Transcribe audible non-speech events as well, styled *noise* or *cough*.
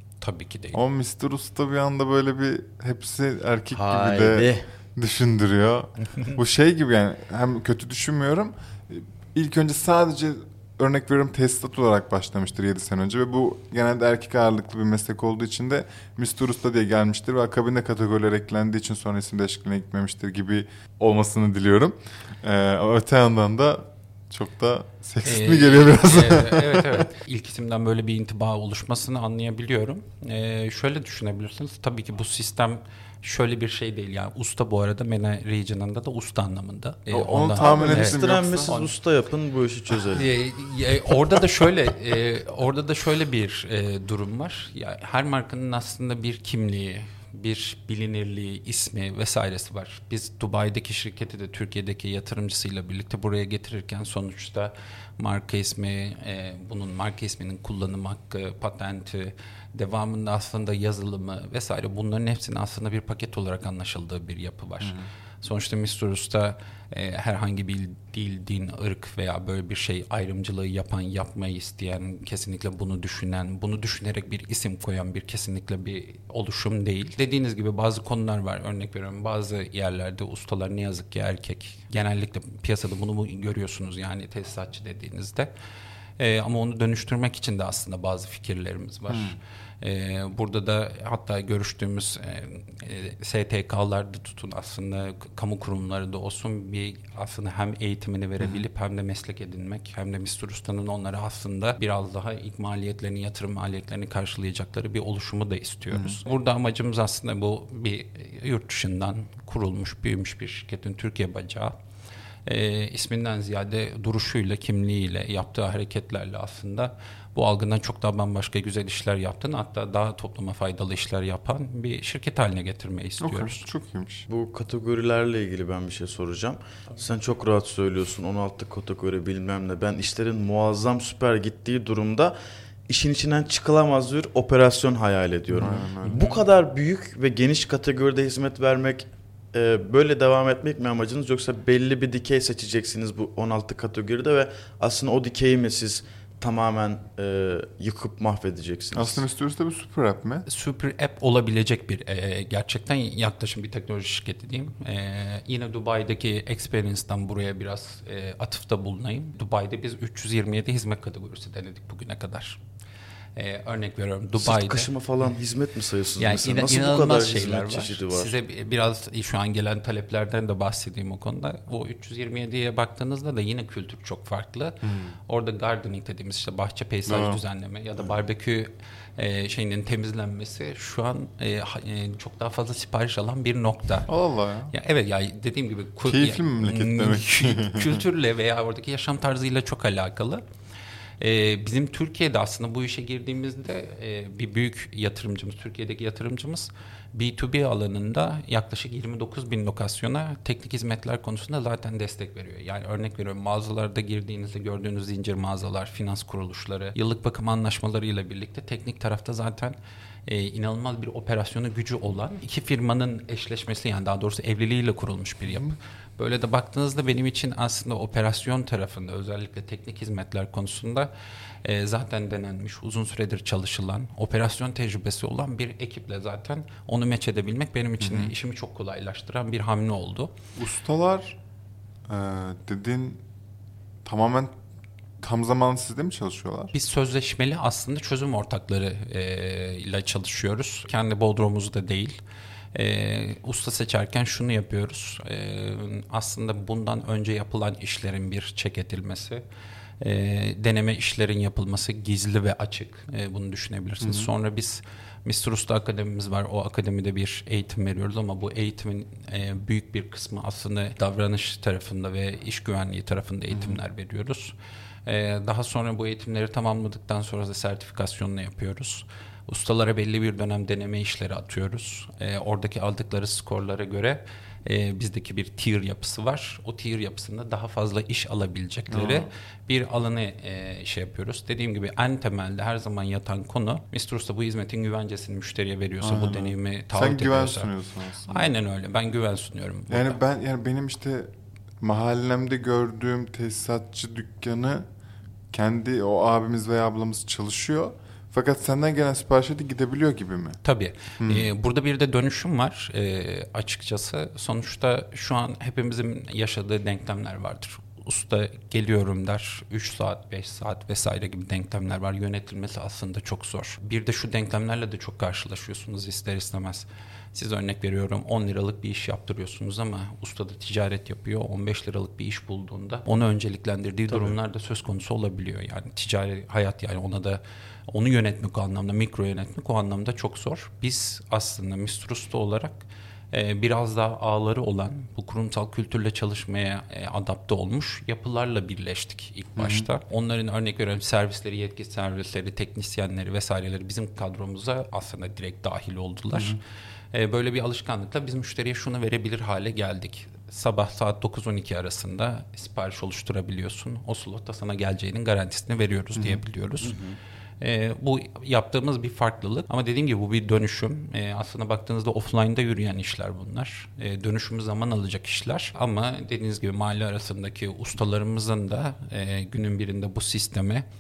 Tabii ki değil. Ama Mr. Usta bir anda böyle bir hepsi erkek gibi de Haydi. düşündürüyor. *laughs* bu şey gibi yani hem kötü düşünmüyorum. İlk önce sadece örnek veriyorum tesisat olarak başlamıştır 7 sene önce ve bu genelde erkek ağırlıklı bir meslek olduğu için de Mr. Usta diye gelmiştir ve akabinde kategoriler eklendiği için sonra isim değişikliğine gitmemiştir gibi olmasını diliyorum. Ee, öte yandan da çok da seksist mi Ee, geliyor biraz? e, *laughs* evet evet. İlk isimden böyle bir intiba oluşmasını anlayabiliyorum. Ee, şöyle düşünebilirsiniz. Tabii ki bu sistem şöyle bir şey değil. Yani usta bu arada MENA region'ında da usta anlamında. Ee, onu ondan- tahmin Evet. ettim. Ekstremesiz yoksa- usta yapın bu işi çözelim. Ee, e, orada da şöyle e, orada da şöyle bir e, durum var. Ya her markanın aslında bir kimliği, bir bilinirliği, ismi vesairesi var. Biz Dubai'deki şirketi de Türkiye'deki yatırımcısıyla birlikte buraya getirirken sonuçta marka ismi, e, bunun marka isminin kullanım hakkı, patenti, devamında aslında yazılımı vesaire bunların hepsinin aslında bir paket olarak anlaşıldığı bir yapı var. Sonuçta Mr. Usta e, herhangi bir dil, din, ırk veya böyle bir şey ayrımcılığı yapan, yapmayı isteyen, kesinlikle bunu düşünen, bunu düşünerek bir isim koyan bir kesinlikle bir oluşum değil. Dediğiniz gibi bazı konular var. Örnek veriyorum bazı yerlerde ustalar ne yazık ki erkek. Genellikle piyasada bunu bu- görüyorsunuz yani tesisatçı dediğinizde. E, ama onu dönüştürmek için de aslında bazı fikirlerimiz var. E, burada da hatta görüştüğümüz e, e, STK'larda tutun aslında kamu kurumları da olsun bir aslında hem eğitimini verebilip hem de meslek edinmek hem de Mr. Usta'nın onlara aslında biraz daha ilk maliyetlerini, yatırım maliyetlerini karşılayacakları bir oluşumu da istiyoruz. Burada amacımız aslında bu bir e, yurt dışından kurulmuş, büyümüş bir şirketin Türkiye bacağı e, isminden ziyade duruşuyla, kimliğiyle, yaptığı hareketlerle aslında bu algından çok daha bambaşka güzel işler yaptığını hatta daha topluma faydalı işler yapan bir şirket haline getirmeyi istiyoruz. çok iyiymiş. Bu kategorilerle ilgili ben bir şey soracağım. Sen çok rahat söylüyorsun 16 kategori bilmem ne. Ben işlerin muazzam süper gittiği durumda işin içinden çıkılamaz bir operasyon hayal ediyorum. Aynen öyle. Bu kadar büyük ve geniş kategoride hizmet vermek e, böyle devam etmek mi amacınız yoksa belli bir dikey seçeceksiniz bu 16 kategoride ve aslında o dikeyi mi siz tamamen e, yıkıp mahvedeceksiniz? Aslında Mr. Usta bir super app mi? Super app olabilecek bir e, gerçekten yaklaşım bir teknoloji şirketi diyeyim. E, yine Dubai'deki Experience'dan buraya biraz e, atıfta bulunayım. Dubai'de biz 327 hizmet kategorisi denedik bugüne kadar. E, örnek veriyorum Sırt Dubai'de. kaşıma falan hizmet mi sayıyorsunuz Yani mesela? Nasıl bu kadar şeyler hizmet var. çeşidi var? Size bi- biraz şu an gelen taleplerden de bahsedeyim o konuda. O 327'ye baktığınızda da yine kültür çok farklı. Orada gardening dediğimiz işte bahçe peyzaj Doğru. düzenleme ya da barbekü e, şeyinin temizlenmesi şu an e, ha- e, çok daha fazla sipariş alan bir nokta. Allah ya. Ya evet ya dediğim gibi ku- Keyifli memleket demek. *laughs* *laughs* kültürle veya oradaki yaşam tarzıyla çok alakalı. Ee, bizim Türkiye'de aslında bu işe girdiğimizde e, bir büyük yatırımcımız, Türkiye'deki yatırımcımız B2B alanında yaklaşık 29 bin lokasyona teknik hizmetler konusunda zaten destek veriyor. Yani örnek veriyorum mağazalarda girdiğinizde gördüğünüz zincir mağazalar, finans kuruluşları, yıllık bakım anlaşmalarıyla birlikte teknik tarafta zaten e, inanılmaz bir operasyonu gücü olan iki firmanın eşleşmesi yani daha doğrusu evliliğiyle kurulmuş bir yapı. Böyle de baktığınızda benim için aslında operasyon tarafında özellikle teknik hizmetler konusunda e, zaten denenmiş, uzun süredir çalışılan, operasyon tecrübesi olan bir ekiple zaten onu meç edebilmek benim için işimi çok kolaylaştıran bir hamle oldu. Ustalar e, dediğin tamamen tam zaman sizde mi çalışıyorlar? Biz sözleşmeli aslında çözüm ortakları e, ile çalışıyoruz. Kendi bodrumumuzda değil. E, usta seçerken şunu yapıyoruz. E, aslında bundan önce yapılan işlerin bir çek edilmesi, e, deneme işlerin yapılması gizli ve açık. E, bunu düşünebilirsiniz. Sonra biz Mr. Usta Akademimiz var. O akademide bir eğitim veriyoruz ama bu eğitimin e, büyük bir kısmı aslında davranış tarafında ve iş güvenliği tarafında eğitimler veriyoruz. Ee, daha sonra bu eğitimleri tamamladıktan sonra da sertifikasyonunu yapıyoruz. Ustalara belli bir dönem deneme işleri atıyoruz. E, oradaki aldıkları skorlara göre e, bizdeki bir tier yapısı var. O tier yapısında daha fazla iş alabilecekleri Aa. bir alanı e, şey yapıyoruz. Dediğim gibi en temelde her zaman yatan konu Mr. Usta bu hizmetin güvencesini müşteriye veriyorsa, Aynen. bu deneyimi taahhüt Sen güven ediyorsa. sunuyorsun aslında. Aynen öyle. Ben güven sunuyorum. Yani burada. ben yani benim işte mahallemde gördüğüm tesisatçı dükkanı kendi o abimiz veya ablamız çalışıyor. Fakat senden gelen siparişe de gidebiliyor gibi mi? Tabii. Ee, burada bir de dönüşüm var ee, açıkçası. Sonuçta şu an hepimizin yaşadığı denklemler vardır. Usta geliyorum der 3 saat 5 saat vesaire gibi denklemler var. Yönetilmesi aslında çok zor. Bir de şu denklemlerle de çok karşılaşıyorsunuz ister istemez. Siz örnek veriyorum 10 liralık bir iş yaptırıyorsunuz ama usta da ticaret yapıyor. 15 liralık bir iş bulduğunda onu önceliklendirdiği durumlar da söz konusu olabiliyor. Yani ticari hayat yani ona da onu yönetmek o anlamda mikro yönetmek o anlamda çok zor. Biz aslında Mr. Usta olarak e, biraz daha ağları olan bu kurumsal kültürle çalışmaya e, adapte olmuş yapılarla birleştik ilk başta. Onların örnek veriyorum servisleri, yetki servisleri, teknisyenleri vesaireleri bizim kadromuza aslında direkt dahil oldular. E, böyle bir alışkanlıkla biz müşteriye şunu verebilir hale geldik. Sabah saat 9-12 arasında sipariş oluşturabiliyorsun. O slotta sana geleceğinin garantisini veriyoruz diyebiliyoruz. E, bu yaptığımız bir farklılık ama dediğim gibi bu bir dönüşüm. E, aslında baktığınızda offline'da yürüyen işler bunlar. E, dönüşümü zaman alacak işler ama dediğiniz gibi mahalle arasındaki ustalarımızın da e, günün birinde bu sisteme